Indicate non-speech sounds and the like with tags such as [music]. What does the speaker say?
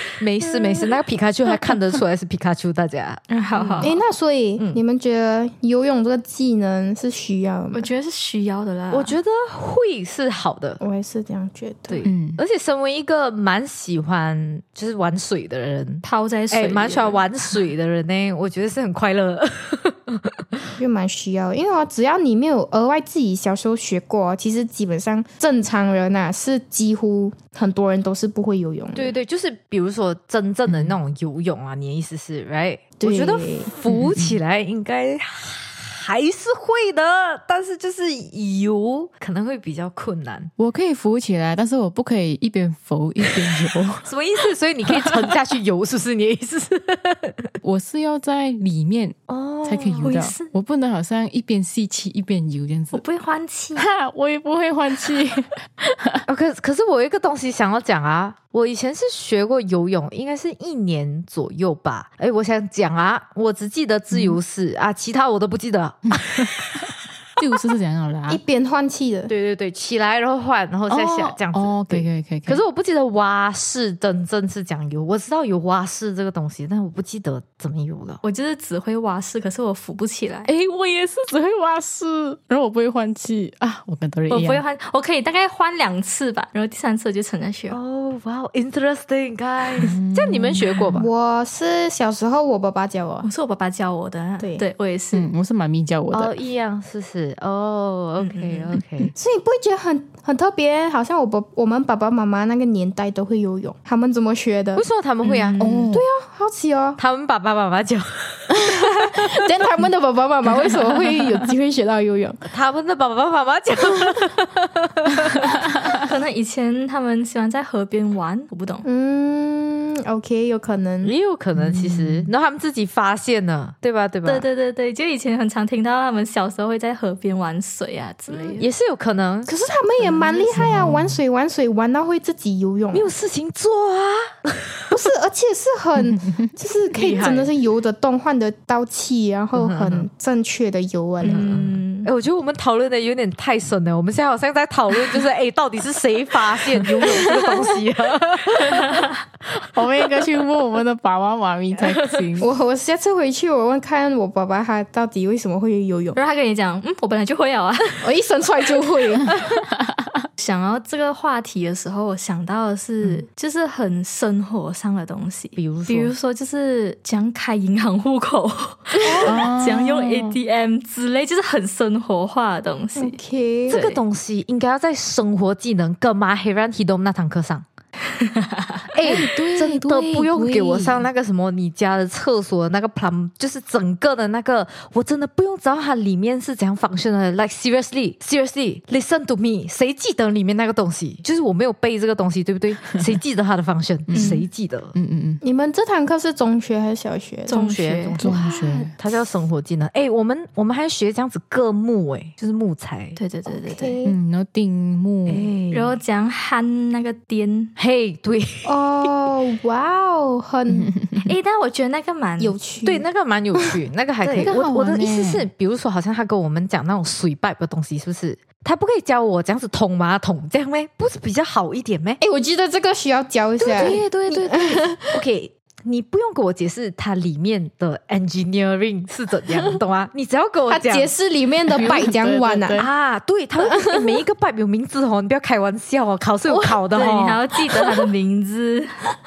没事没事，那个皮卡丘还看得出来是皮卡丘，大家。嗯，好好。诶，那所以嗯你们觉得游泳这个技能是需要的吗我？觉得是需要的啦。我觉得会是好的，我也是这样觉得。对，嗯而且身为一个蛮喜欢就是玩水的人，泡在水哎，里蛮喜欢玩水的人呢， [laughs] 我觉得是很快乐的。就蛮需要的，因为哦，只要你没有额外自己小时候学过哦，其实基本上正常人呐、是几乎很多人都是不会游泳 [laughs] 的。对对，就是比如说真正的那种游泳啊，你的意思是，right？对我觉得浮起来应该还是会的，但是就是游可能会比较困难。我可以浮起来，但是我不可以一边浮一边游。 [laughs] 什么意思？所以你可以沉下去游，是不是？你的意思是？我是要在里面哦才可以游我也到，是我不能好像一边吸气一边游这样我子。不会换气。哈，我也不会换气。啊，可可是我有一个东西想要讲啊，我以前是学过游泳，应该是一年左右吧。哎，我想讲啊，我只记得自由式、嗯啊，其他我都不记得。第五次是怎样 [laughs] 了啦一？边换气的，啊对对对，起来然后换，然后再下、哦这样子。哦，可对以可以可以。可是我不记得蛙式真正是讲游，我知道有蛙式这个东西，但我不记得怎么游了。我就是只会蛙式，可是我浮不起来。诶，我也是只会蛙式，然后我不会换气啊，我跟多瑞我一不会样。换，我可以大概换两次吧，然后第三次我就沉下去了。哦，哇，interesting guys，这样你们学过吧？我是小时候我爸爸教我我，嗯哦是我爸爸教我的啊，对我也是。嗯，我是妈咪教我哦，的。嗯一样试试哦，OK OK，所以你不会觉得很很特别，好像我爸我们爸爸妈妈那个年代都会游泳，他们怎么学的为？什么他们会啊？，哦，对啊，好奇哦他们爸爸妈妈教， [laughs] 但他们的爸爸妈 [laughs] 妈为什么会有机会学到游泳？他们的爸爸妈妈教。可能以前他们喜欢在河边玩，我不懂。嗯，OK，有可嗯能。也有可能，其实，然后他们自己发现了，对吧？对吧？对对对对，就以前很常听到他们小时候会在河边玩水啊之类的。也是有可能，可是他们也蛮厉害啊，玩水玩水玩到会自己游泳，没有事情做啊。不是，而且是 [laughs] 很，就是可以厉害真的是游得动、换得到气，然后很正确的游啊完了。嗯，哎，我觉得我们讨论的有点太深了，我们现在好像在讨论，就是哎，到底是谁发现游泳这个东西啊？ [laughs] 我们应该去问我们的爸爸妈咪才 [laughs] 行。我我下次回去我问看我爸爸他到底为什么会游泳，然后他跟你讲，嗯，我本来就会 [laughs] 有啊。我一生出来就 [laughs] 会哦了。想到这个话题的时候，我想到的是，就是很生活上的东西，嗯比如说哦比如说就是讲开银行户口， [laughs] 哦嗯讲用 ATM 之类，就是很生活化的嗯东西。嗯 OK，这个东西应该要在生活技能跟 Mahiran Hidom 那堂课上。 [laughs] 哎，对真的对不用给我对上那个什么你家的厕所的那个 plum，就是整个的那个，我真的不用知道它里面是怎样 function 的。Like seriously, seriously, listen to me，谁记得里面那个东西？就是我没有背这个东西，对不 [laughs] 对？谁记得它的 function？谁记得？嗯嗯嗯，你们这堂课是中学还是小学？中学中中学它叫生活技能。哎，我们我们还学这样子割木，哎，就是木材。 [laughs] 对对对对对。 OK，嗯，然后定木，哎，然后讲焊那个电，配对，哦，哇哦， [laughs] 很嗯诶，但我觉得那个蛮有趣。对，那个蛮有趣，那个还可以。对那个我好我的玩意思欸是，比如说，好像他跟我们讲那种水 pipe 的东西，是不是？他不可以教我这样子通马桶，这样咩？不是比较好一点 [laughs] 咩哎，我觉得这个需要教一下。对对对对，OK。你不用给我解释它里面的 engineering 是怎样，懂吗？你只要给我他讲解释里面的百讲碗对对啊，啊， [laughs] 对，它会诶每一个 [laughs] pipe 有名字哦，你不要开玩笑哦，考 [laughs] 试有考的对你还哦。要记得他的名字，